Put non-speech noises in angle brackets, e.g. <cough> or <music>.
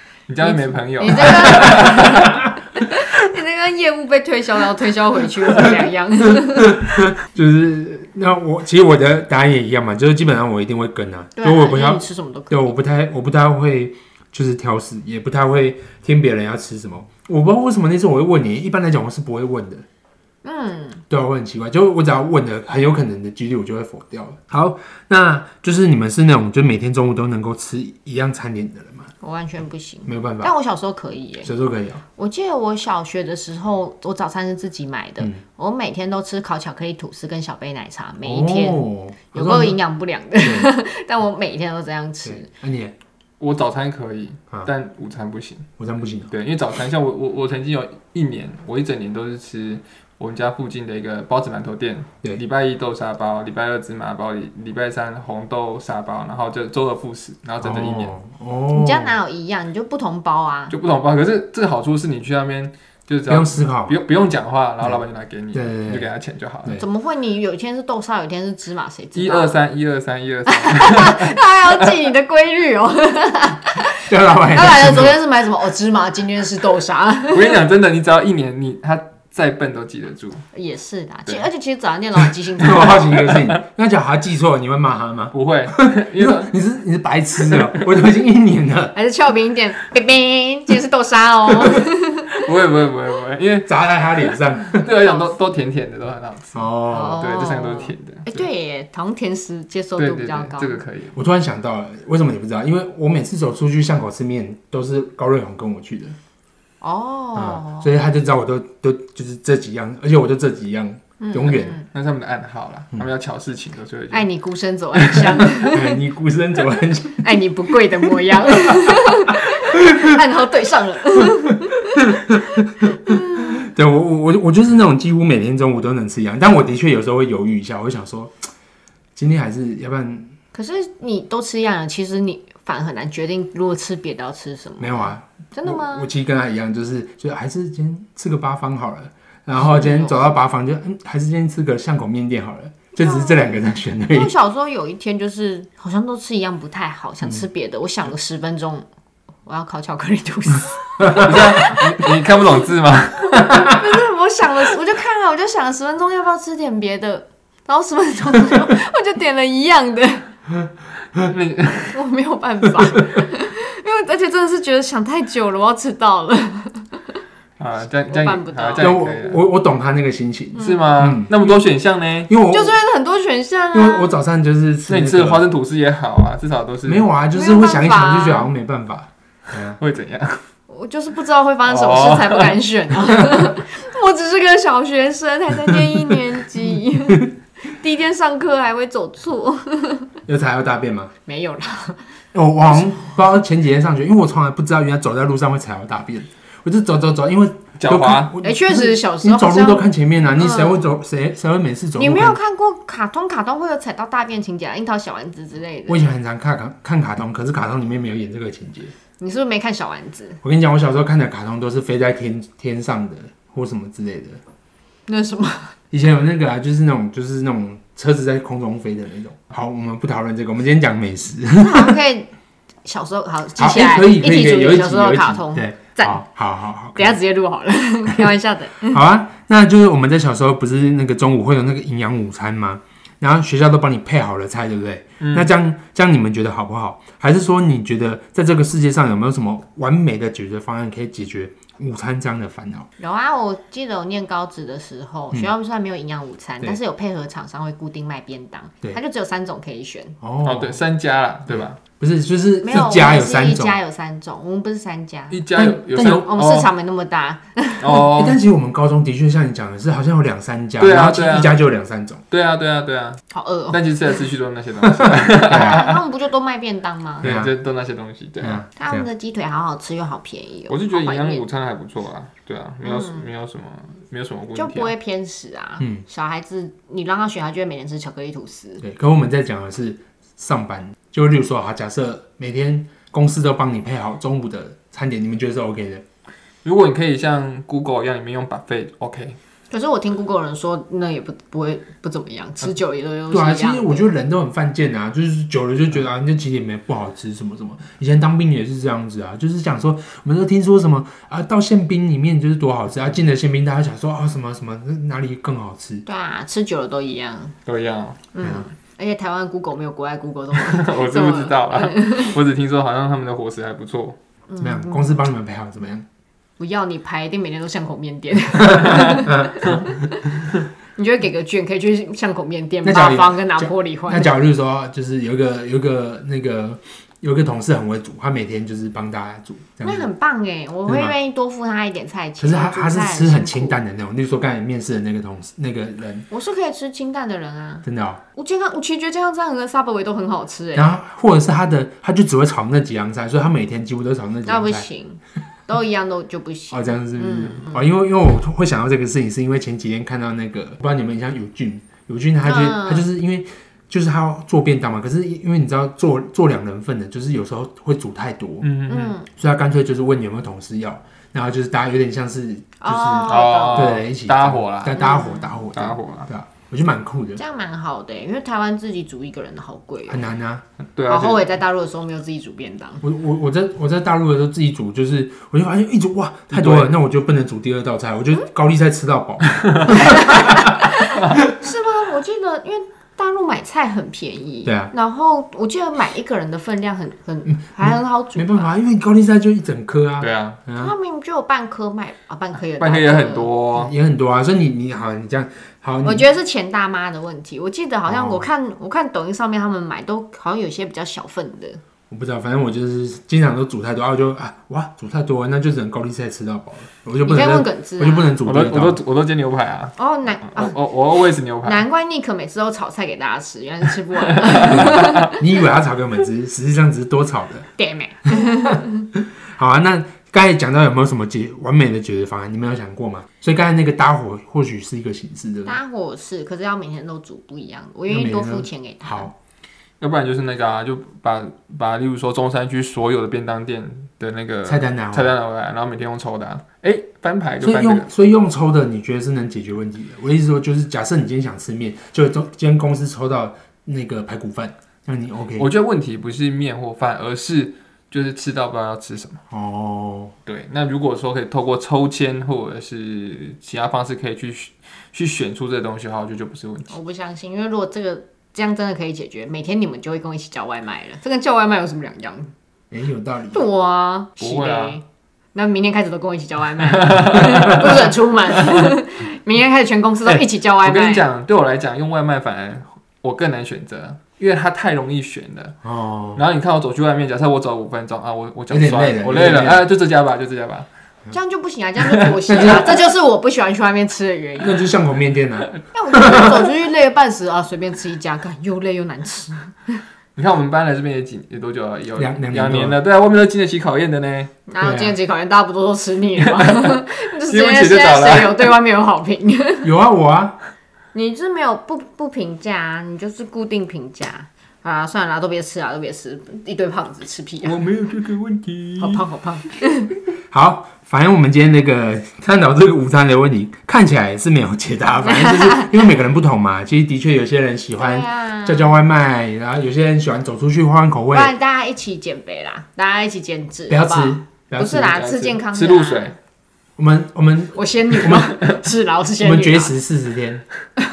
你这样会没朋友你这。个， <laughs> 你这个业务被推销，然后推销回去又是 <laughs> 两样。啊就是那我其实我的答案也一样嘛，就是基本上我一定会跟啊，所以我不要要，吃什么都可对，以。我不太我不太会就是挑食，也不太会听别人要吃什么。我不知道为什么那次我会问你，一般来讲我是不会问的。嗯，对啊，我很奇怪，就是我只要问了，很有可能的几率我就会否掉了。好，那就是你们是那种就每天中午都能够吃一样餐点的人嘛？我完全不行。没有办法，但我小时候可以耶，小时候可以啊，我记得我小学的时候，我早餐是自己买嗯的，我每天都吃烤巧克力吐司跟小杯奶茶，每一天、哦、有个够营养不良的， <laughs> 但我每天都这样吃。哎那你我早餐可以嗯啊，但午餐不行。午餐不行啊，对，因为早餐像我我我曾经有一年，我一整年都是吃我们家附近的一个包子馒头店，对礼拜一豆沙包，礼拜二芝麻包，礼礼拜三红豆沙包，然后就周而复始，然后整整一年、哦，你家哪有一样？你就不同包啊。就不同包。可是这个好处是你去那边就是只不要用思考不，用不用讲话，然后老板就拿给你，对对对你就给他钱就好了。对怎么会？你有一天是豆沙，有一天是芝麻，谁知一道？二三，一二三，一二三， <laughs> 他还要记你的规律哦。 <laughs> 对啊老板他也来在了，吃昨天是买什么？哦，芝麻，今天是豆沙， <laughs> 我跟你讲，真的，你只要一年，你他再笨都记得住。也是的。其对而且其实早餐店老板记性那超我 <laughs> 好好奇一个事情，那假如他记错，你会骂他吗？不会，因因 <laughs> 为为你是你是白痴哦，我都已经一年了，还是俏皮一点，冰冰，今天是豆沙哦。不会不会不会不会，因为砸在他脸上。对我来讲都都甜甜的，都很好吃。哦，哦对，这三个都是甜的。哎，对耶，好像甜食接受对度对比较高对，这。个可以。我突然想到了，为什么你不知道？因为我每次走出去巷口吃面，都是高瑞宏跟我去的，啊，哦，所以他就知道我都都就是这几样，而且我就这几样，永远。那是他们的暗号啦，嗯他们要巧事情的时候就爱你孤身走暗巷， <laughs> 哎你孤身走很久，爱你不跪的模样。 <laughs> 暗号对上了，对我我我我就是那种几乎每天中午都能吃一样，但我的确有时候会犹豫一下，我会想说，今天还是要不然可是你都吃一样了，其实你反而很难决定，如果吃别的要吃什么。没有啊，真的我吗我？其实跟他一样，就是就是还是今天吃个八方好了，然后今天走到八方就嗯，还是今天吃个巷口面店好了，就只是这两个在选而因为已。我小时候有一天就是好像都吃一样不太好，想嗯吃别的，我想了十分钟，我要烤巧克力吐 <laughs> 司。 <laughs> 你你看不懂 <laughs> 字吗？不是，我想了，我就看啊了，我就想了十分钟，要不要吃点别的？然后十分钟之后， <laughs> 我就点了一样的，你 <laughs> 我没有办法，因为而且真的是觉得想太久了，我要迟到哦了。啊，这样这我样办不也到嗯好，这对样也我可以啊了，我嗯我懂他那个心情，是吗？那么多选项呢？因为我就是因为很多选项因为我啊，早上就是吃、那那你个吃的花生吐司也好啊，至少都是没有啊，就是会想一想就觉得好像没办法。对啊会怎样？我就是不知道会发生什么哦事才不敢选啊。 <laughs> 我只是个小学生，还在念一年级， <laughs> 第一天上课还会走错，有才要大便吗？没有啦，我我 <laughs> 好像不知道前几天上学，因为我从来不知道原来走在路上会踩到大便，我就走走走，因为狡猾，都看哎确实小时你候走好路像都看前面啊，嗯你谁会走谁谁会每次走路？你没有看过卡通，卡通会有踩到大便情节啊，樱桃小丸子之类我的。以前很常看卡看卡通，可是卡通里面没有演这个情节。你是不是没看小丸子？我跟你讲，我小时候看的卡通都是飞在天天上的或什么之类的。那是什么？以前有那个啊，就是那种就是那种车子在空中飞的那种。好，我们不讨论这个，我们今天讲美食。好像可以小时候好记好，起来，哎可以可一以起可主以，有一义集小时候有的一集啊卡通，对，赞好好好好，等一下直接录好了， <laughs> 开玩笑的。嗯好啊，那就是我们在小时候不是那个中午会有那个营养午餐吗？然后学校都帮你配好了菜，对不对？嗯那这样这样你们觉得好不好？还是说你觉得在这个世界上有没有什么完美的解决方案可以解决午餐这样的烦恼？有啊，我记得我念高职的时候，学校虽然没有营养午餐，嗯对但是有配合厂商会固定卖便当对，它就只有三种可以选。哦哦，对，三家啦，对吧？不是，就是没有，一家有我们三是一种。家有三种，我们不是三家，一家有有但三，有嗯我们市哦场没那么大。诶哦，但其实我们高中的确像你讲的是，好像有两三家，对啊然后其对啊实一家就有两三种。对啊，对啊，对啊，好饿 <laughs> 哦！但其实吃来吃去都是那些东西，他们不就都卖便当吗？对啊对，就都那些东西，对对啊。啊，他们的鸡腿好好吃又好便宜哦，嗯我是觉得营好怀养念午餐还不错啊，对啊，没有没有什么没有什么问嗯就不题啊。会偏食啊。嗯小孩子你让他选，他就会每天吃巧克力吐司。对，可我们在讲的是上班，就例如说，啊好，假设每天公司都帮你配好中午的餐点，你们觉得是 OK 的？如果你可以像 Google 一样，里面用 buffet，OK，可是我听 Google 人说，那也不不会不怎么样，吃久了也都都是对啊，一其样实的。我觉得人都很犯贱啊，就是久了就觉得啊，那其实也没不好吃什么什么。以前当兵也是这样子啊，就是想说，我们都听说什么啊，到宪兵里面就是多好吃啊，进了宪兵大家想说啊什么什么那哪里更好吃，对啊，吃久了都一样。都一样哦。嗯，而且台湾 Google 没有国外 Google 这么 <laughs> 我是不知道啊， <laughs> 我只听说好像他们的伙食还不错。嗯怎么样？公司帮你们配好怎么样？不要你排，一定每天都巷口 <laughs> 面店。你就会给个券，可以去巷口面店、那假八如方跟拿破里换那。假如说就是有一个有一个那个有一个同事很会煮，他每天就是帮大家煮这那样子。很棒哎，我真会的吗愿意多付他一点菜钱。可是他我煮他是菜吃很辛清苦。淡的那种，例如说刚才面试的那个同事那个人，我是可以吃清淡的人啊，真的哦、我健康，我其实觉得健康餐和 Subway 都很好吃哎，然后或者是他的他就只会炒那几样菜，所以他每天几乎都炒那几那样不菜。行，都一样都就不行。哦，这样是不是？嗯哦，因为因为我会想到这个事情，是因为前几天看到那个，不知道你们像友俊，友俊他就、嗯他就是因为就是他要做便当嘛，可是因为你知道做做两人份的，就是有时候会煮太多，嗯嗯嗯，所以他干脆就是问有没有同事要，然后就是大家有点像是就是哦，对一起搭伙啦，搭搭伙搭伙这搭样伙啦，对啊，我觉得蛮酷的，这样蛮好的欸，因为台湾自己煮一个人的好贵哦。很难啊。对啊，好后而且悔在大陆的时候没有自己煮便当。我我我在我在大陆的时候自己煮，就是我就发现一直哇太多了，那我就不能煮第二道菜，我就高丽菜吃到饱。是吗？我记得，因为大陆买菜很便宜，对啊。嗯然后我记得买一个人的分量很很还很好煮，没办。法，因为高丽菜就一整颗啊，对啊，嗯啊他明明就有半颗卖啊，半颗也有半天也很。多哦，也很多啊，所以你你好，你这样好，我你觉得是钱大妈的问题。我记得好像哦我看、我看抖音上面他们买都好像有些比较小份的，我不知道，反正我就是经常都煮太多，啊，我就啊哇煮太多，那就只能高丽菜吃到饱了，我就不你可以能问再耿直、我就不啊。能煮我第都二我道。都我都煎牛排啊，哦，难我啊，我我 always 牛排，难怪 Nick 每次都炒菜给大家吃，原来是吃不完。 <laughs> 你以为他炒给我们吃， <laughs> 实际上只是多炒的。 Damn it！好啊，那刚才讲到有没有什么解完美的解决方案，你们有想过吗？所以刚才那个搭伙或许是一个形式，对不对？大家伙是，可是要每天都煮不一样的，我愿意多付钱给他。好，要不然就是那个啊，就把把例如说中山区所有的便当店的那个菜单拿菜回来。单拿回来，然后每天用抽的啊，哎，翻牌就所以翻这个，用所以用抽的，你觉得是能解决问题的？我的意思说，就是假设你今天想吃面，就中今天公司抽到那个排骨饭，那你 OK 我觉得问题不是面或饭，而是就是吃到不知道要吃什么。哦。对，那如果说可以透过抽签或者是其他方式可以去选去选出这个东西的话，我觉得就不是问题。我不相信，因为如果这个这样真的可以解决，每天你们就会跟我一起叫外卖了。这跟叫外卖有什么两样？也有道理。对啊，不会啊是嘞。那明天开始都跟我一起叫外 <laughs> 卖，不准出门。 <laughs> 明天开始全公司都一起叫外哎我卖。跟你讲，对我来讲，用外卖反而我更难选择，因为它太容易选了。哦，然后你看我走去外面，假设我走五分钟啊，我我脚有点酸累了我有累点了，累啊，就这家吧，就这家吧。这样就不行啊，这样就妥协 <laughs> 啊，这就是我不喜欢去外面吃的原因。那就巷口面店啊， <laughs> 那我觉得走出去累得半死啊，随便吃一家，干又累又难吃。你看我们搬来这边也几也多久了？有两两年两年多了，对啊，外面都经得起考验的呢。哪有对啊今天节考验，大家不都说吃腻了吗？ <laughs> 就直因为接起就现早了在谁有对外面有好评？有啊，我啊，你是没有不不评价、啊，你就是固定评价。好啦，算了啦，都别吃啊，都别吃，一堆胖子吃屁啊，我没有这个问题好。胖好胖。好，反正我们今天那个探讨这个午餐的问题，看起来是没有解答，反正就是因为每个人不同嘛。其实的确有些人喜欢啊叫叫外卖，然后有些人喜欢走出去换换口不味，然大家一起减肥啦，大家一起减脂，不要吃好不好，不要不吃是。啦，不要吃健康的、吃露水。我们我们我仙女吗？ <laughs> 是啦，我是我仙女。啊们绝，食四十天，